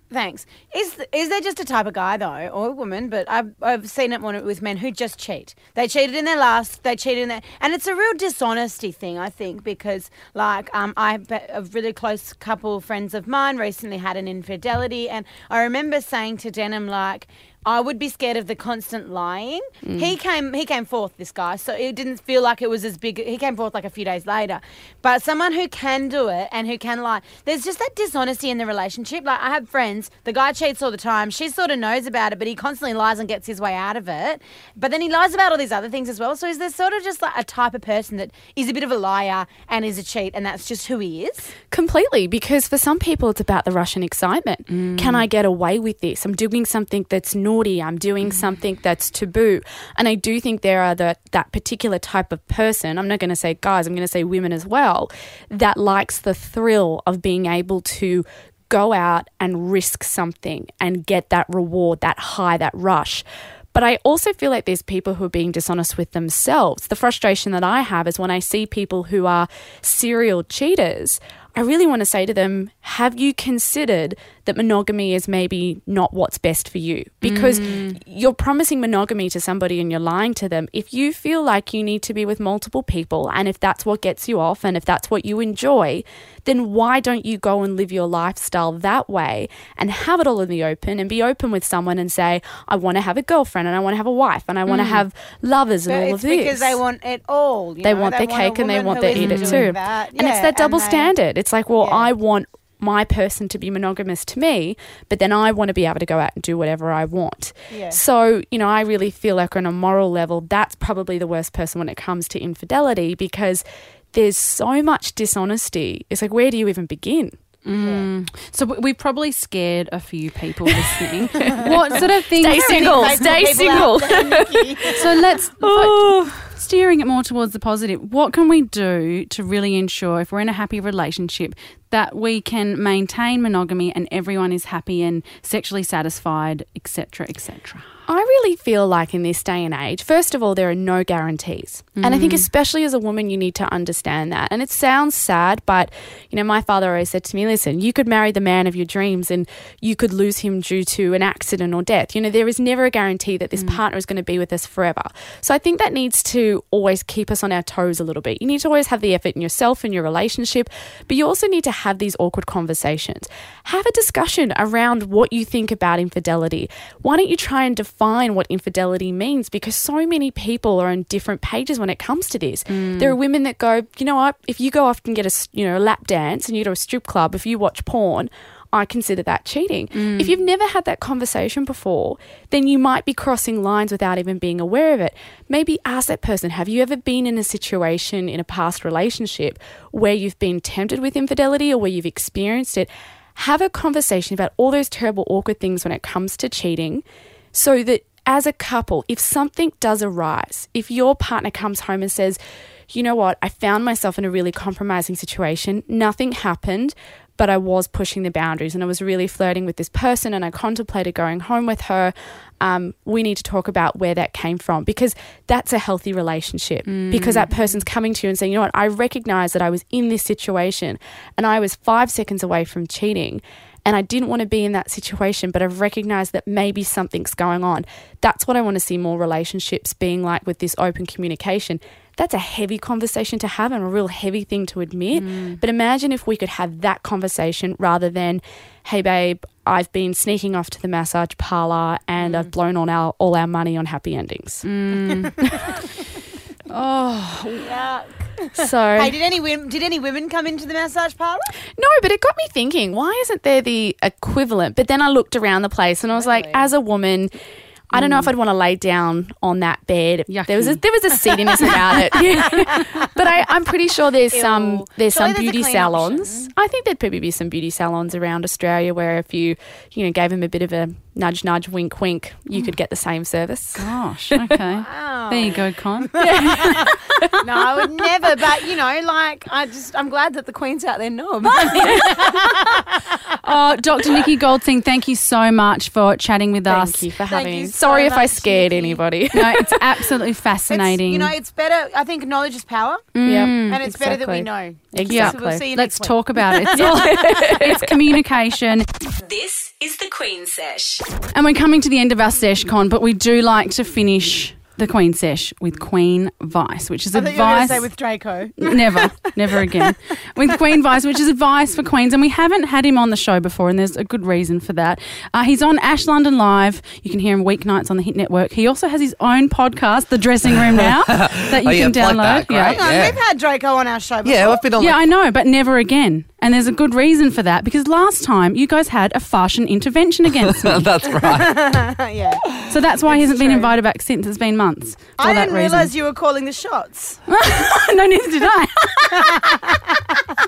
Thanks. Is is there just a type of guy though, or a woman? But I've I've seen it with men who just cheat. They cheated in their last. They cheated in their, and it's a real dishonesty thing, I think, because like um, I a really close couple friends of mine recently had an infidelity, and I remember saying to Denim like. I would be scared of the constant lying. Mm. He came he came forth, this guy, so it didn't feel like it was as big. He came forth like a few days later. But someone who can do it and who can lie, there's just that dishonesty in the relationship. Like I have friends, the guy cheats all the time. She sort of knows about it, but he constantly lies and gets his way out of it. But then he lies about all these other things as well. So is there sort of just like a type of person that is a bit of a liar and is a cheat, and that's just who he is? Completely, because for some people it's about the rush and excitement. Mm. Can I get away with this? I'm doing something that's naughty. I'm doing mm-hmm. something that's taboo. And I do think there are the, that particular type of person, I'm not going to say guys, I'm going to say women as well, that likes the thrill of being able to go out and risk something and get that reward, that high, that rush. But I also feel like there's people who are being dishonest with themselves. The frustration that I have is when I see people who are serial cheaters, I really want to say to them, have you considered that monogamy is maybe not what's best for you? Because mm. you're promising monogamy to somebody and you're lying to them. If you feel like you need to be with multiple people and if that's what gets you off and if that's what you enjoy, then why don't you go and live your lifestyle that way and have it all in the open and be open with someone and say, I want to have a girlfriend and I want to have a wife and I want to mm. have lovers and all of this. because they want it all. you They know? want their a cake and they want their eat it too. that. And it's that double they- standard. It's like, well, Yeah. I want my person to be monogamous to me, but then I want to be able to go out and do whatever I want. Yeah. So, you know, I really feel like on a moral level, that's probably the worst person when it comes to infidelity because there's so much dishonesty. It's like, where do you even begin? Mm. So we- we've probably scared a few people listening. what sort of things? Stay single. Stay single. So let's oh. steering it more towards the positive. What can we do to really ensure, if we're in a happy relationship, that we can maintain monogamy and everyone is happy and sexually satisfied, etc., etc. I really feel like in this day and age, first of all, there are no guarantees. And I think, mm. especially as a woman, you need to understand that. And it sounds sad, but, you know, my father always said to me, listen, you could marry the man of your dreams and you could lose him due to an accident or death. You know, there is never a guarantee that this mm. partner is going to be with us forever. So I think that needs to always keep us on our toes a little bit. You need to always have the effort in yourself and your relationship, but you also need to have these awkward conversations. Have a discussion around what you think about infidelity. Why don't you try and define what infidelity means? Because so many people are on different pages when it comes to this. Mm. There are women that go, you know what? If you go off and get a you know a lap dance and you go to a strip club, if you watch porn. I consider that cheating. Mm. If you've never had that conversation before, then you might be crossing lines without even being aware of it. Maybe ask that person Have you ever been in a situation in a past relationship where you've been tempted with infidelity or where you've experienced it? Have a conversation about all those terrible, awkward things when it comes to cheating so that as a couple, if something does arise, if your partner comes home and says, you know what, I found myself in a really compromising situation, nothing happened, but I was pushing the boundaries and I was really flirting with this person and I contemplated going home with her. Um, we need to talk about where that came from because that's a healthy relationship. Because that person's coming to you and saying, you know what, I recognize that I was in this situation and I was five seconds away from cheating and I didn't want to be in that situation, but I've recognized that maybe something's going on. That's what I want to see more relationships being like with this open communication. That's a heavy conversation to have and a real heavy thing to admit. Mm. But imagine if we could have that conversation rather than, hey, babe, I've been sneaking off to the massage parlor and I've mm. blown on our, all our money on happy endings. Mm. Oh, Yuck. So. Hey, did any women, did any women come into the massage parlor? No, but it got me thinking, why isn't there the equivalent? But then I looked around the place and I was like, as a woman, I don't know if hmm. I'd want to lay down on that bed. There was a, Yucky. there was a seediness about it. Yeah. But I, I'm pretty sure there's some there's Surely some there's beauty salons. I think there'd probably be some beauty salons around Australia where if you you know gave them a bit of a nudge nudge wink wink, you could mm. get the same service. Gosh, okay. wow. There you go, Con. no, I would never. But you know, like I just, I'm glad that the queens out there know about it. Oh, Dr. Nikki Goldstein, thank you so much for chatting with us. Thank you for Thank having. you so Sorry if I scared Nikki. anybody. No, it's absolutely It's, fascinating. you know, it's better. I think knowledge is power, mm. Yep, and it's better that we know. Exactly. So we'll see you Let's next week. talk about it. It's, all, it's communication. This is the Queen Sesh. And we're coming to the end of our sesh con, but we do like to finish the Queen sesh with Queen Vice, which is I thought you were advice. say with Draco. never, never again. With Queen Vice, which is advice for Queens, and we haven't had him on the show before, and there's a good reason for that. Uh, he's on Ash London Live. You can hear him weeknights on the Hit Network. He also has his own podcast, The Dressing Room Now, that you Oh, yeah, can download. that. Yeah. Hang on, Yeah. we've had Draco on our show before. Yeah, I've been on. Yeah, the- I know, but never again. And there's a good reason for that because last time you guys had a fashion intervention against me. That's right. yeah. so that's why he hasn't been invited back since. It's been months for I that didn't realise you were calling the shots. no, neither did I.